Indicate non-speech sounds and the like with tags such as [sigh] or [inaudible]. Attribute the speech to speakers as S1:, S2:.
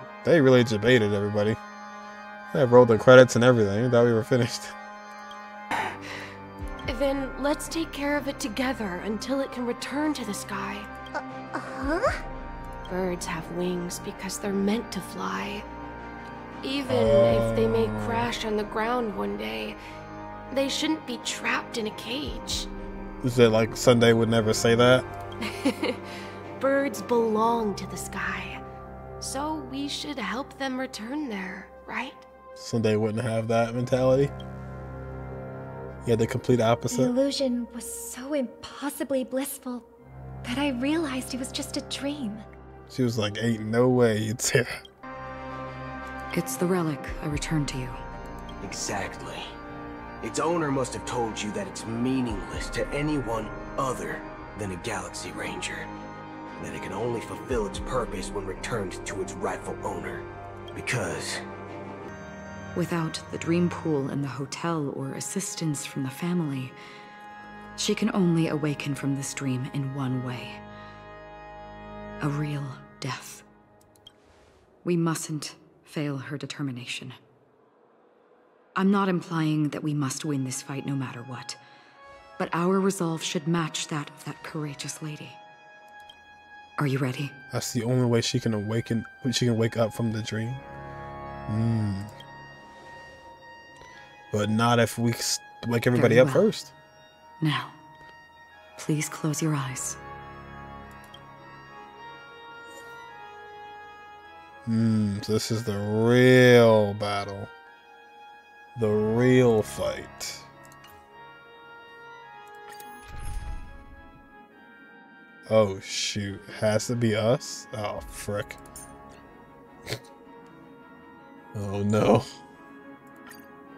S1: they really debated everybody. They rolled the credits and everything. Thought we were finished.
S2: Then let's take care of it together until it can return to the sky.
S3: Huh?
S2: Birds have wings because they're meant to fly. Even if they may crash on the ground one day, they shouldn't be trapped in a cage.
S1: Is it like Sunday would never say that? [laughs]
S2: Birds belong to the sky. So we should help them return there, right?
S1: Sunday wouldn't have that mentality. Yeah, the complete opposite.
S3: The illusion was so impossibly blissful that I realized it was just a dream.
S1: She was like, "Ain't no way you'd say that."
S4: It's the relic I returned to you.
S5: Exactly. Its owner must have told you that it's meaningless to anyone other than a Galaxy Ranger. That it can only fulfill its purpose when returned to its rightful owner. Because
S4: Without the dream pool in the hotel or assistance from the family, she can only awaken from this dream in one way a real death. We mustn't fail her determination. I'm not implying that we must win this fight no matter what, but our resolve should match that of that courageous lady. Are you ready?
S1: That's the only way she can awaken. She can wake up from the dream. Hmm. But not if we wake everybody
S4: Very
S1: up first.
S4: Now, please close your eyes.
S1: Hmm. So this is the real battle. The real fight. Oh shoot! Has to be us. Oh frick. [laughs] oh no.